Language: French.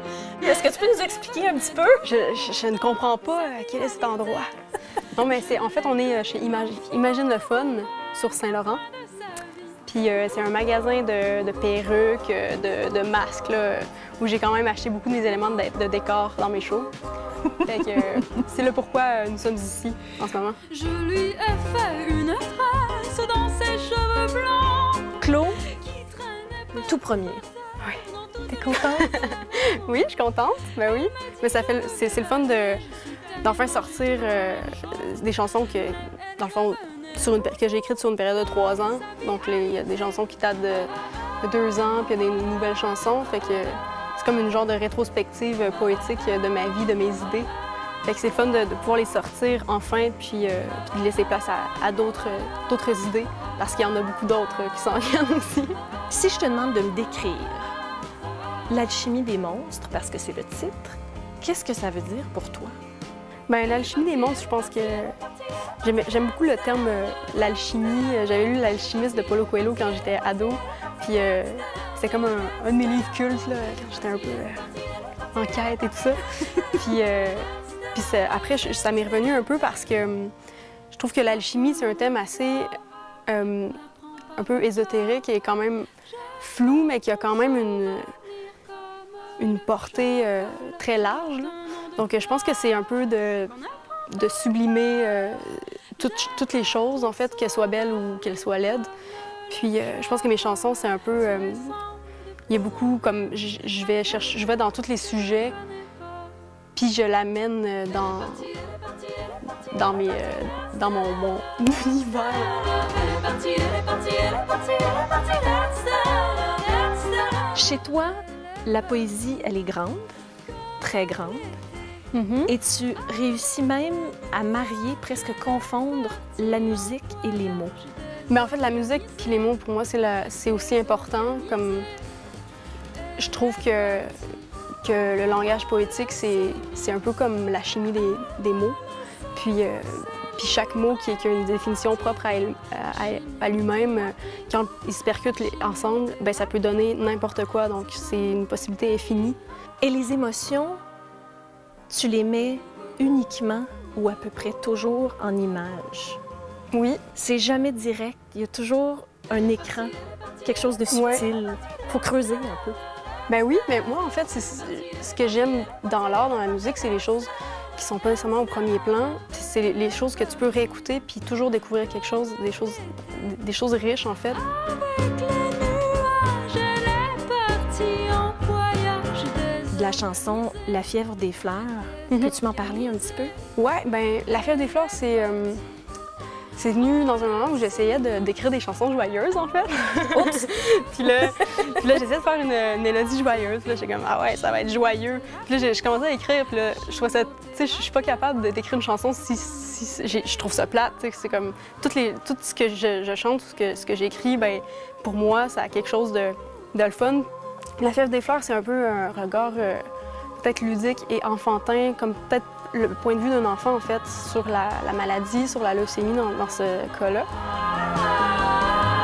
Est-ce que tu peux nous expliquer un petit peu? Je, je- je ne comprends pas euh, quel est cet endroit? non, mais c'est en fait, on est euh, chez Imagi- Imagine le Fun sur Saint-Laurent. Puis euh, c'est un magasin de, de perruques, euh, de, de masques, là, où j'ai quand même acheté beaucoup de mes éléments de, de décor dans mes shows. Fait que euh, c'est le pourquoi nous sommes ici en ce moment. Je lui ai fait une tresse dans ses cheveux blancs traînaient tout premier. Oui. T'es contente? Oui, je suis contente. Ben oui. Mais ça fait, c'est, c'est le fun de, d'enfin sortir euh, des chansons que, dans le fond, sur une, que j'ai écrites sur une période de trois ans. Donc, il y a des chansons qui datent de, de deux ans, puis il y a des nouvelles chansons. Fait que c'est comme une genre de rétrospective poétique de ma vie, de mes idées. Fait que c'est fun de, pouvoir les sortir enfin, puis, euh, puis de laisser place à, à d'autres, d'autres idées, parce qu'il y en a beaucoup d'autres euh, qui s'en viennent aussi. Si je te demande de me décrire l'alchimie des monstres, parce que c'est le titre, qu'est-ce que ça veut dire pour toi? Ben, l'alchimie des monstres, je pense que j'aime beaucoup le terme euh, l'alchimie. J'avais lu L'alchimiste de Paulo Coelho quand j'étais ado. Puis euh, c'était comme un, un de mes livres cultes là, quand j'étais un peu euh, en quête et tout ça. puis puis après, je- ça m'est revenu un peu parce que hum, je trouve que l'alchimie, c'est un thème assez euh, un peu ésotérique et quand même flou, mais qui a quand même une, une portée très large. là. Donc, je pense que c'est un peu de, sublimer euh, toutes, les choses, en fait, qu'elles soient belles ou qu'elles soient laides. Puis, euh, je pense que mes chansons, c'est un peu. euh, il y a beaucoup comme. Je vais chercher. Je vais dans tous les sujets, puis je l'amène dans. Dans, mes, dans mon, mon. Chez toi, la poésie, elle est grande, très grande, Mhm. et tu réussis même à marier, presque confondre la musique et les mots. Mais en fait, la musique puis les mots, pour moi, c'est la- aussi important. Comme je trouve que, que le langage poétique, c'est un peu comme la chimie des, des mots. Puis, euh, puis chaque mot qui, qui a une définition propre à, elle- à- à lui-même, euh, quand ils se percutent ensemble, ben ça peut donner n'importe quoi. Donc, c'est une possibilité infinie. Et les émotions, tu les mets uniquement ou à peu près toujours en images. Oui, C'est jamais direct, il y a toujours un écran, quelque chose de Ouais. subtil. Faut creuser un peu. Ben oui, mais moi, en fait, c'est ce que j'aime dans l'art, dans la musique, c'est les choses qui sont pas nécessairement au premier plan. C'est les- les choses que tu peux réécouter puis toujours découvrir quelque chose, des choses, des choses riches, en fait. De la chanson La fièvre des fleurs, Mhm. peux-tu m'en parler un petit peu? Ouais, ben la fève des fleurs, c'est euh, c'est venu dans un moment où j'essayais de- d'écrire des chansons joyeuses, en fait. Oups! puis là, puis là j'essayais de faire une, une mélodie joyeuse. Puis là, j'étais comme, ah ouais, ça va être joyeux. Puis là, j'ai- je commençais à écrire. Puis là, je trouvais ça, tu sais, je suis pas capable d'écrire une chanson si, je trouve ça plate. tu sais, C'est comme, toutes les, tout ce que je, je chante, tout ce que, ce que j'écris, ben pour moi, ça a quelque chose de, de le fun. La fève des fleurs, c'est un peu un regard euh, peut-être ludique et enfantin, comme peut-être le point de vue d'un enfant, en fait, sur la, la maladie, sur la leucémie dans ce cas-là.